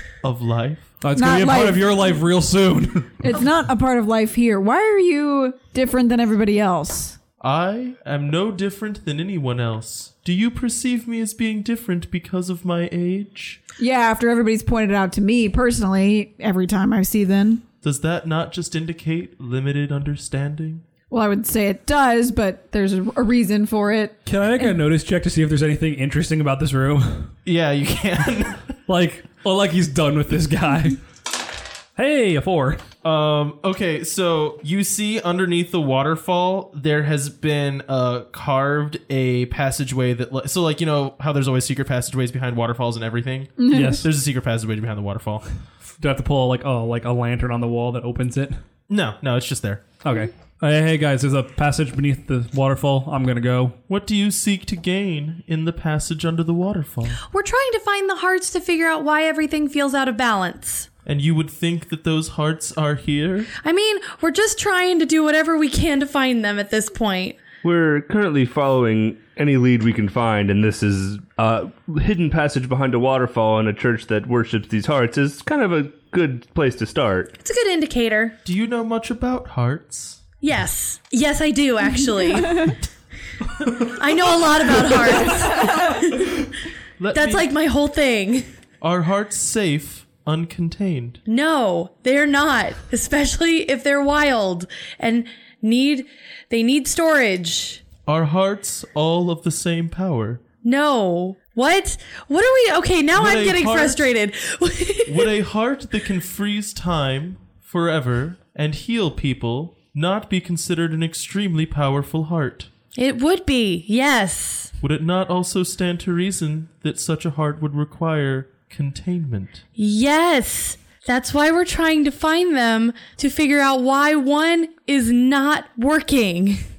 of life? That's going Not to be a part life. of your life real soon. It's not a part of life here. Why are you different than everybody else? I am no different than anyone else. Do you perceive me as being different because of my age? Yeah. After everybody's pointed out to me personally every time I see them. Does that not just indicate limited understanding? Well, I would say it does, but there's a a reason for it. Can I make a notice check to see if there's anything interesting about this room? Yeah, you can. like, well, like he's done with this guy. Hey, a four. um, okay, so you see underneath the waterfall, there has been uh, carved a passageway that, li- so like you know how there's always secret passageways behind waterfalls and everything. Mm-hmm. yes. There's a secret passageway behind the waterfall. Do I have to pull like oh like a lantern on the wall that opens it? No, no, it's just there. Okay. Hey, hey guys, there's a passage beneath the waterfall. I'm gonna go. What do you seek to gain in the passage under the waterfall? We're trying to find the hearts to figure out why everything feels out of balance. And you would think that those hearts are here? I mean, we're just trying to do whatever we can to find them at this point. We're currently following any lead we can find, and this is a hidden passage behind a waterfall in a church that worships these hearts is kind of a good place to start. It's a good indicator. Do you know much about hearts? Yes. Yes, I do, actually. I know a lot about hearts. Let That's me- like my whole thing. are hearts safe uncontained? No, they're not, especially if they're wild and need they need storage. Are hearts all of the same power? No. What? What are we Okay, now Would I'm a getting heart- frustrated. Would a heart that can freeze time forever and heal people not be considered an extremely powerful heart? it would be. Yes. Would it not also stand to reason that such a heart would require containment? Yes. That's why we're trying to find them to figure out why one is not working.